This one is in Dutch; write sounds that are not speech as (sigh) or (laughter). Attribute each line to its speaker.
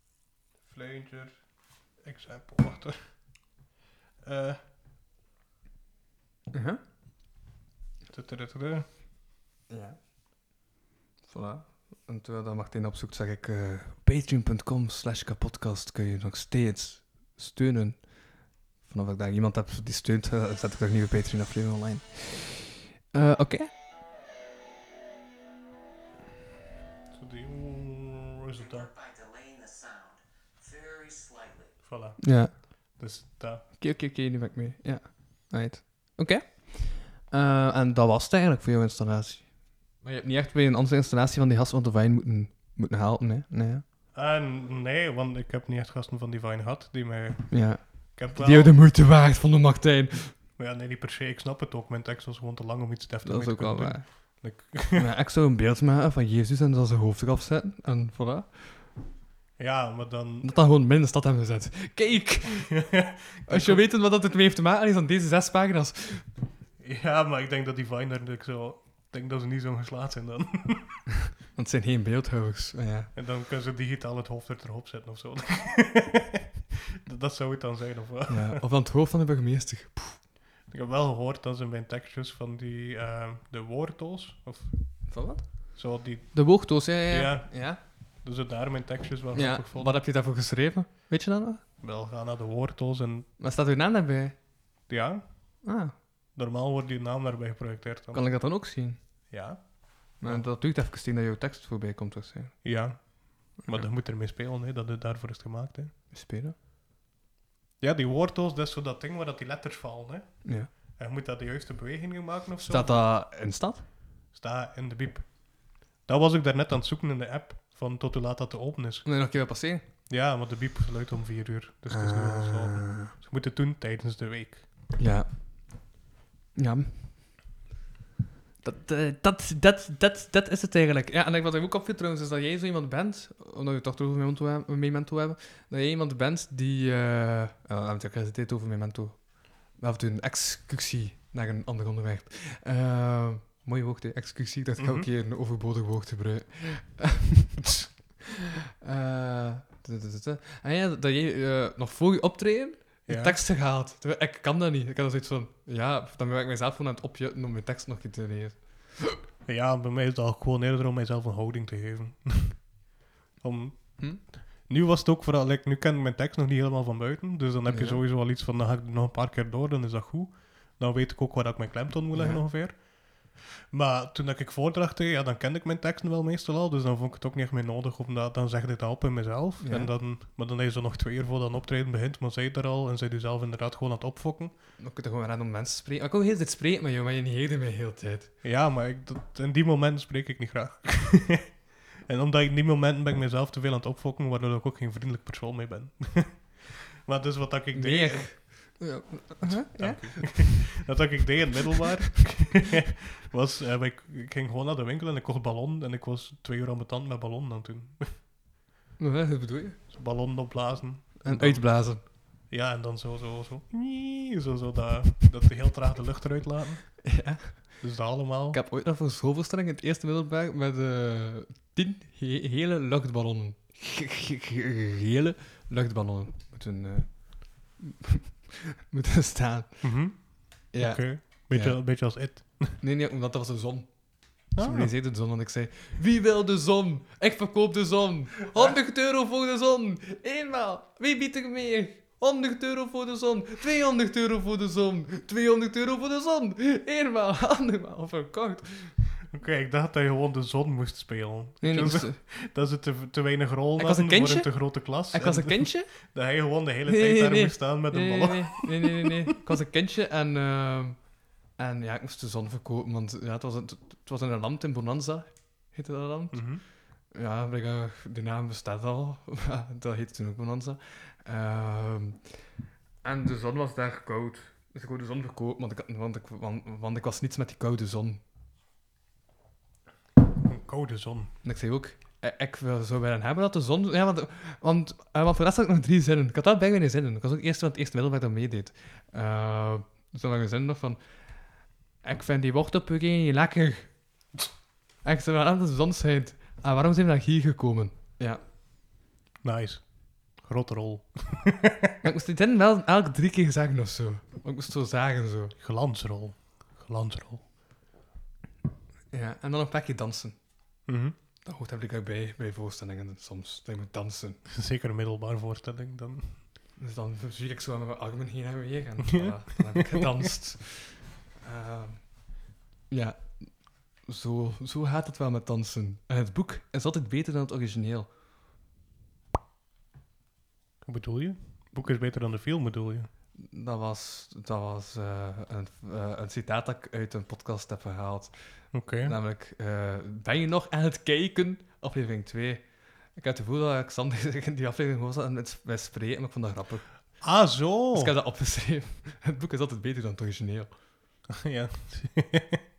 Speaker 1: example, wacht hoor. Eh,
Speaker 2: Uh-huh.
Speaker 1: tudurudu.
Speaker 2: Ja. Voilà. En terwijl dat Martijn opzoekt, zeg ik... eh, Patreon.com slash kapodcast kun je nog steeds steunen. Vanaf dat ik daar iemand heb die steunt, (laughs) eh, zet ik er een nieuwe Patreon-aflevering online. Eh, Oké.
Speaker 1: Zo die- oeh, Is het daar?
Speaker 3: by delaying the sound very slightly.
Speaker 1: Voilà.
Speaker 2: Ja.
Speaker 1: Dus daar.
Speaker 2: Oké, oké, oké, nu ben ik mee. Ja, right. Oké. Eh, en dat was het eigenlijk voor jouw installatie. Maar je hebt niet echt bij een andere installatie van die gast van de wijn moeten, moeten helpen, hè? Nee. hè?
Speaker 1: Eh, nee, want ik heb niet echt gasten van Divine gehad die mij...
Speaker 2: Ja.
Speaker 1: Ik heb
Speaker 2: Die
Speaker 1: wel...
Speaker 2: de moeite waard van de Martijn.
Speaker 1: Maar ja, nee, niet per se. Ik snap het ook. Mijn tekst was gewoon te lang om iets deftig
Speaker 2: Dat
Speaker 1: mee
Speaker 2: is
Speaker 1: te
Speaker 2: ook wel
Speaker 1: kunnen doen.
Speaker 2: waar.
Speaker 1: Ik-
Speaker 2: (laughs) Maar ik zou een beeld maken van Jezus en dan zijn hoofd eraf zetten. En voilà.
Speaker 1: (laughs) Ja, maar dan...
Speaker 2: Dat dan gewoon midden in de stad hebben gezet. (laughs) Kijk! Als je weet wat dat het mee heeft te maken is aan deze zes pagina's.
Speaker 1: Ja, maar ik denk dat Divine daar natuurlijk zo... Ik denk dat ze niet zo geslaagd zijn dan.
Speaker 2: Want het zijn geen beeldhouwers. Maar Ja.
Speaker 1: En dan kunnen ze digitaal het hoofd er erop zetten of zo. (laughs) dat, dat zou het dan zijn, of wat?
Speaker 2: Ja. Of aan het hoofd van de burgemeester.
Speaker 1: Ik heb wel gehoord dat ze mijn tekstjes van die... eh, de woorddoos, of
Speaker 2: Van wat?
Speaker 1: zo, die...
Speaker 2: De woogdoos, ja, ja. ja.
Speaker 1: Ja.
Speaker 2: ja.
Speaker 1: Dus ze daar mijn tekstjes wel
Speaker 2: Ja,
Speaker 1: grappig vonden.
Speaker 2: wat heb je daarvoor geschreven? Weet je dat nog?
Speaker 1: Wel, ga naar de woorddoos en...
Speaker 2: Waar staat uw naam daarbij?
Speaker 1: Ja,
Speaker 2: Ah,
Speaker 1: normaal wordt die naam daarbij geprojecteerd dan.
Speaker 2: kan ik dat dan ook zien?
Speaker 1: Ja,
Speaker 2: Maar dat duurt even zien dat jouw tekst voorbij komt waarschijnlijk.
Speaker 1: ja. Maar dan moet ermee spelen, hè. Dat het daarvoor is gemaakt, hè.
Speaker 2: Spelen?
Speaker 1: Ja, die woorddoos, dat is zo dat ding waar dat die letters vallen, hè.
Speaker 2: Ja.
Speaker 1: En je moet dat de juiste bewegingen maken of zo.
Speaker 2: Staat dat in stad?
Speaker 1: Sta in de biep. Dat was ik daarnet aan het zoeken in de app, van tot hoe laat dat te open is.
Speaker 2: Moet je nog een keer wel passeren?
Speaker 1: Ja, want de biep sluit om vier uur. Dus het is nu al gesloten. Ze moeten het doen tijdens de week.
Speaker 2: Ja. Ja. Dat, eh, dat, dat, dat, dat is het eigenlijk. Ja, en ik- wat ik ook opviel trouwens, is dat jij zo iemand bent, omdat je het toch over Memento, heb- memento hebben, dat jij iemand bent die... eh oh, we hebben het ook gezeten over Memento. We hebben een excursie naar een ander onderwerp. Eh, mooi woord, hè, excursie. Dat ga ik
Speaker 1: Mhm.
Speaker 2: een keer een overbodig woord gebruiken. (laughs) Eh, t- t- t- en Ah ja, dat jij eh, nog voor je optreden je
Speaker 1: Ja.
Speaker 2: teksten gehaald. Terwijl Ik kan dat niet. Ik had zoiets van, ja, dan ben ik mezelf gewoon aan het opjutten om mijn tekst nog iets te leren.
Speaker 1: Ja, bij mij is het al gewoon eerder om mijzelf een houding te geven. (laughs) om...
Speaker 2: Hm?
Speaker 1: Nu was het ook vooral, like, nu ken ik mijn tekst nog niet helemaal van buiten, dus dan heb je
Speaker 2: Ja.
Speaker 1: sowieso al iets van, dan ga ik er nog een paar keer door, dan is dat goed. Dan weet ik ook waar ik mijn klemtoon moet leggen
Speaker 2: Ja.
Speaker 1: ongeveer. Maar toen dat ik voordracht deed, ja, dan kende ik mijn teksten wel meestal al, dus dan vond ik het ook niet echt meer nodig, omdat dan zeg ik dat op in mezelf.
Speaker 2: Ja.
Speaker 1: En dan, maar dan is er nog twee uur voordat een optreden begint, maar zij daar al en zij jezelf inderdaad gewoon aan het opfokken.
Speaker 2: Dan kun je gewoon random mensen spreken. Maar ik wil heel de tijd spreken met jou, maar je negeerde mij heel de tijd.
Speaker 1: Ja, maar ik, dat- in die momenten spreek ik niet
Speaker 2: (laughs)
Speaker 1: graag. en omdat ik in die momenten ben ik mezelf te veel aan het opfokken, waardoor ik ook geen vriendelijk persoon mee ben. (laughs) maar dus wat dat ik deed...
Speaker 2: Meer. Ja. Huh? Ja?
Speaker 1: Dank u. dat dat ik deed in het
Speaker 2: (laughs)
Speaker 1: middelbaar, was... eh, ik, ik ging gewoon naar de winkel en ik kocht ballon. En ik was twee uur aan mijn tand met ballon aan toen.
Speaker 2: Huh, Wat bedoel je?
Speaker 1: (laughs) Dus ballon opblazen.
Speaker 2: En uitblazen.
Speaker 1: Ja, en dan zo, zo, zo. Zo, zo, dat, dat heel traag de lucht eruit laten.
Speaker 2: Ja.
Speaker 1: Dus dat allemaal.
Speaker 2: Ik heb ooit nog voor schoolverstelling in het eerste middelbaar met eh, tien he- hele luchtballonnen. (laughs) Ge- ge- ge- Gele luchtballonnen moeten, eh, (laughs) moeten staan.
Speaker 1: Mhm.
Speaker 2: Ja.
Speaker 1: Oké. Beetje,
Speaker 2: Ja.
Speaker 1: beetje als it.
Speaker 2: Nee, nee, omdat dat was de zon.
Speaker 1: Ah.
Speaker 2: Ze realiseerde de zon, want ik zei: Wie wil de zon? Ik verkoop de zon. 100 euro voor de zon. Eenmaal. Wie biedt er meer? 100 euro voor de zon. 200 euro voor de zon. 200 euro voor de zon. Eenmaal. (laughs) Andermaal. Verkocht.
Speaker 1: Oké, ik dacht dat je gewoon de zon moest spelen.
Speaker 2: Nee, nee,
Speaker 1: Dus
Speaker 2: dus,
Speaker 1: dat ze te, te weinig rol
Speaker 2: Ik was een
Speaker 1: hadden voor
Speaker 2: kindje.
Speaker 1: een te grote klas.
Speaker 2: ik was
Speaker 1: En
Speaker 2: een kindje.
Speaker 1: (laughs) Dat hij gewoon de hele
Speaker 2: Nee,
Speaker 1: tijd
Speaker 2: nee,
Speaker 1: daar
Speaker 2: nee.
Speaker 1: moest staan met een
Speaker 2: Nee,
Speaker 1: ballon.
Speaker 2: nee, nee, nee, nee, nee. Ik was een kindje en, ehm, en ja, ik moest de zon verkopen, want ja, het, was een, het was in een land in Bonanza, heette dat land.
Speaker 1: Mhm.
Speaker 2: Ja, blijkbaar, de naam bestaat al. (laughs) maar dat heette toen ook Bonanza. Ehm, en de zon was daar koud. Dus ik wou de zon verkopen, want ik, had- want, ik, want, want ik was niets met die koude zon.
Speaker 1: Een (laughs) koude zon.
Speaker 2: En ik zei ook, eh, ik wil- zou willen hebben dat de zon... Ja, want, want, eh, want voor de rest had ik nog drie zinnen. Ik had dat bijna geen zinnen. Ik was ook eerst van het eerste middelbaar dat meedeed. Eh, dus dan had ik een zin nog van... Ik vind die wortelpuree lekker. En ik zei, Ah, wel aan de zon schijnt. En waarom zijn we naar hier gekomen? Ja.
Speaker 1: Nice. Rotrol.
Speaker 2: Maar ik moest dit dan wel elke drie keer zeggen of zo. Want ik moest zo zagen zo.
Speaker 1: Glansrol. Glansrol.
Speaker 2: Ja, en dan een pakje dansen.
Speaker 1: Mhm. (laughs)
Speaker 2: Dat hoort heb ik ook bij, bij voorstellingen soms. Dat je moet dansen.
Speaker 1: Zeker een middelbare voorstelling dan.
Speaker 2: Dus dan zie ik zo aan mijn armen heen en weer. (laughs) En
Speaker 1: Ja.
Speaker 2: voilà, dan heb ik gedanst. Ehm, ja, zo, zo gaat het wel met dansen. En het boek is altijd beter dan het origineel.
Speaker 1: Wat bedoel je? Het boek is beter dan de film, bedoel je?
Speaker 2: Dat was, dat was eh, een, eh, een citaat dat ik uit een podcast heb gehaald.
Speaker 1: Oké.
Speaker 2: Namelijk, eh, ben je nog aan het kijken? Aflevering 2. Ik had het gevoel dat Alexander (laughs) in die aflevering gewoon zat en met mij spreken, maar ik vond dat grappig.
Speaker 1: Ah, zo!
Speaker 2: Dus ik heb dat opgeschreven. (laughs) Het boek is altijd beter dan het origineel.
Speaker 1: (laughs)
Speaker 2: Dus
Speaker 1: ja,